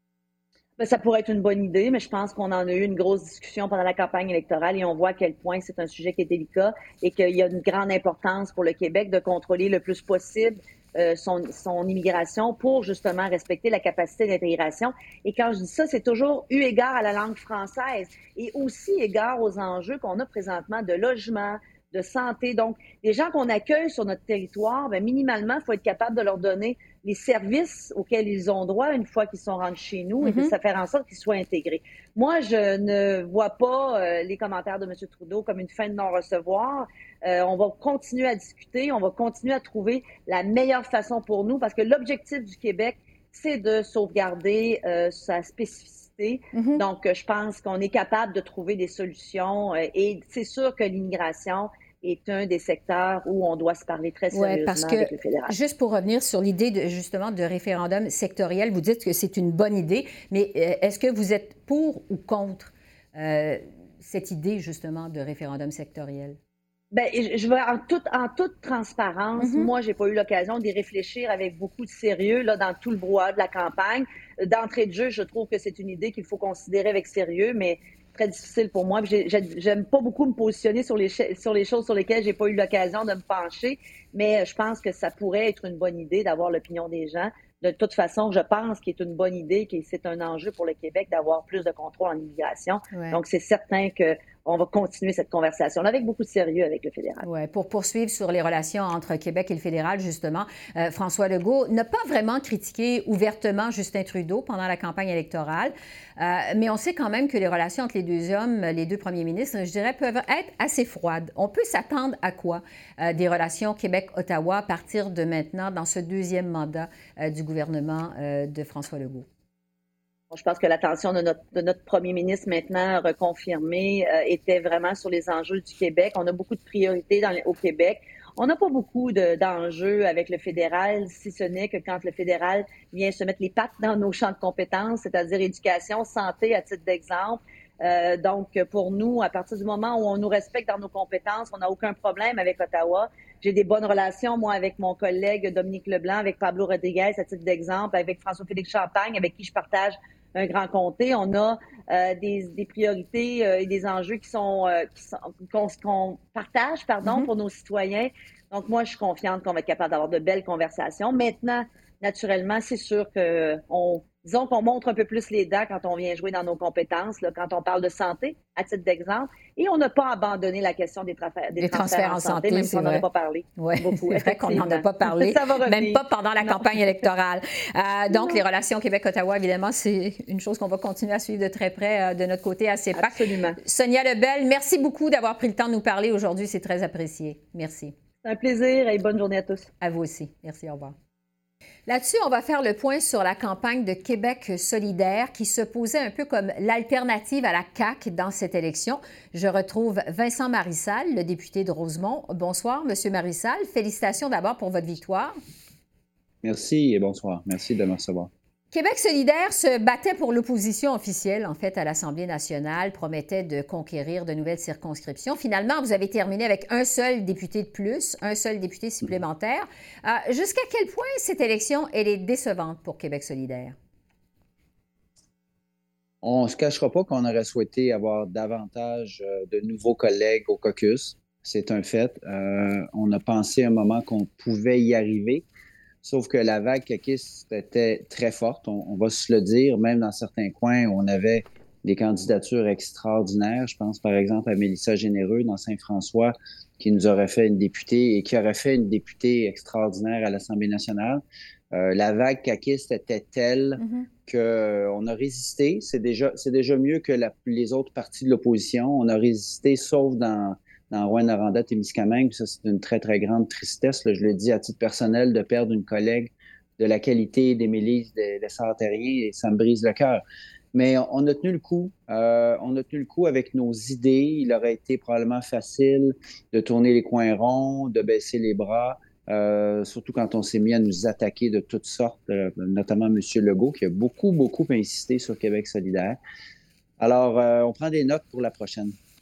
Ben, ça pourrait être une bonne idée, mais je pense qu'on en a eu une grosse discussion pendant la campagne électorale et on voit à quel point c'est un sujet qui est délicat et qu'il y a une grande importance pour le Québec de contrôler le plus possible euh, son, son, immigration pour justement respecter la capacité d'intégration. Et quand je dis ça, c'est toujours eu égard à la langue française et aussi égard aux enjeux qu'on a présentement de logement, de santé. Donc, les gens qu'on accueille sur notre territoire, bien, minimalement, il faut être capable de leur donner les services auxquels ils ont droit une fois qu'ils sont rentrés chez nous et de mm-hmm. faire en sorte qu'ils soient intégrés. Moi, je ne vois pas euh, les commentaires de M. Trudeau comme une fin de non-recevoir. Euh, on va continuer à discuter, on va continuer à trouver la meilleure façon pour nous parce que l'objectif du Québec, c'est de sauvegarder euh, sa spécificité. Mm-hmm. Donc, je pense qu'on est capable de trouver des solutions et c'est sûr que l'immigration, est un des secteurs où on doit se parler très sérieusement parce que, avec le fédéral. Juste pour revenir sur l'idée de, justement de référendum sectoriel, vous dites que c'est une bonne idée, mais euh, est-ce que vous êtes pour ou contre euh, cette idée justement de référendum sectoriel? Bien, je vais en toute, en toute transparence, mm-hmm. moi, j'ai pas eu l'occasion d'y réfléchir avec beaucoup de sérieux là, dans tout le brouhaha de la campagne. D'entrée de jeu, je trouve que c'est une idée qu'il faut considérer avec sérieux, mais très difficile pour moi. J'aime pas beaucoup me positionner sur les, sur les choses sur lesquelles j'ai pas eu l'occasion de me pencher, mais je pense que ça pourrait être une bonne idée d'avoir l'opinion des gens. De toute façon, je pense qu'il est une bonne idée, que c'est un enjeu pour le Québec d'avoir plus de contrôle en immigration. Donc, c'est certain que on va continuer cette conversation avec beaucoup de sérieux avec le fédéral. Oui, pour poursuivre sur les relations entre Québec et le fédéral, justement, euh, François Legault n'a pas vraiment critiqué ouvertement Justin Trudeau pendant la campagne électorale, euh, mais on sait quand même que les relations entre les deux hommes, les deux premiers ministres, je dirais, peuvent être assez froides. On peut s'attendre à quoi euh, des relations Québec-Ottawa à partir de maintenant dans ce deuxième mandat du gouvernement de François Legault? Je pense que l'attention de notre, premier ministre maintenant reconfirmé euh, était vraiment sur les enjeux du Québec. On a beaucoup de priorités dans, au Québec. On n'a pas beaucoup d'enjeux avec le fédéral, si ce n'est que quand le fédéral vient se mettre les pattes dans nos champs de compétences, c'est-à-dire éducation, santé à titre d'exemple. Euh, donc, pour nous, à partir du moment où on nous respecte dans nos compétences, on n'a aucun problème avec Ottawa. J'ai des bonnes relations, moi, avec mon collègue Dominique Leblanc, avec Pablo Rodriguez, à titre d'exemple, avec François-Philippe Champagne, avec qui je partage un grand comté. On a euh, des, des, priorités euh, et des enjeux qui sont euh, qu'on partage, pardon, mm-hmm. pour nos citoyens. Donc moi, je suis confiante qu'on va être capable d'avoir de belles conversations. Maintenant, naturellement, c'est sûr que on disons qu'on montre un peu plus les dents quand on vient jouer dans nos compétences, là, quand on parle de santé, à titre d'exemple. Et on n'a pas abandonné la question des, des transferts, en santé, même si on n'en a pas parlé. Oui, c'est vrai qu'on n'en a pas parlé, même pas pendant la campagne électorale. Euh, donc, les relations Québec-Ottawa, évidemment, c'est une chose qu'on va continuer à suivre de très près euh, de notre côté à CEPAC. Absolument. Sonia Lebel, merci beaucoup d'avoir pris le temps de nous parler aujourd'hui. C'est très apprécié. Merci. C'est un plaisir et bonne journée à tous. À vous aussi. Merci. Au revoir. Là-dessus, on va faire le point sur la campagne de Québec solidaire qui se posait un peu comme l'alternative à la CAQ dans cette élection. Je retrouve Vincent Marissal, le député de Rosemont. Bonsoir, Monsieur Marissal. Félicitations d'abord pour votre victoire. Merci et bonsoir. Merci de me recevoir. Québec solidaire se battait pour l'opposition officielle, en fait, à l'Assemblée nationale, promettait de conquérir de nouvelles circonscriptions. Finalement, vous avez terminé avec un seul député de plus, un seul député supplémentaire. Euh, jusqu'à quel point cette élection, elle est décevante pour Québec solidaire? On ne se cachera pas qu'on aurait souhaité avoir davantage euh, de nouveaux collègues au caucus. C'est un fait. Euh, on a pensé un moment qu'on pouvait y arriver. Sauf que la vague caquiste était très forte, on, va se le dire, même dans certains coins où on avait des candidatures extraordinaires. Je pense par exemple à Mélissa Généreux dans Saint-François, qui nous aurait fait une députée et qui aurait fait une députée extraordinaire à l'Assemblée nationale. Euh, la vague caquiste était telle mm-hmm. qu'on a résisté. C'est déjà, c'est déjà mieux que les autres partis de l'opposition. On a résisté, sauf dans dans Rouen-Noranda, Témiscamingue. Ça, c'est une très, très grande tristesse. je le dis à titre personnel, de perdre une collègue de la qualité des, des et ça me brise le cœur. Mais on a tenu le coup. Euh, on a tenu le coup avec nos idées. Il aurait été probablement facile de tourner les coins ronds, de baisser les bras, euh, surtout quand on s'est mis à nous attaquer de toutes sortes, euh, notamment M. Legault, qui a beaucoup, beaucoup insisté sur Québec solidaire. Alors, on prend des notes pour la prochaine.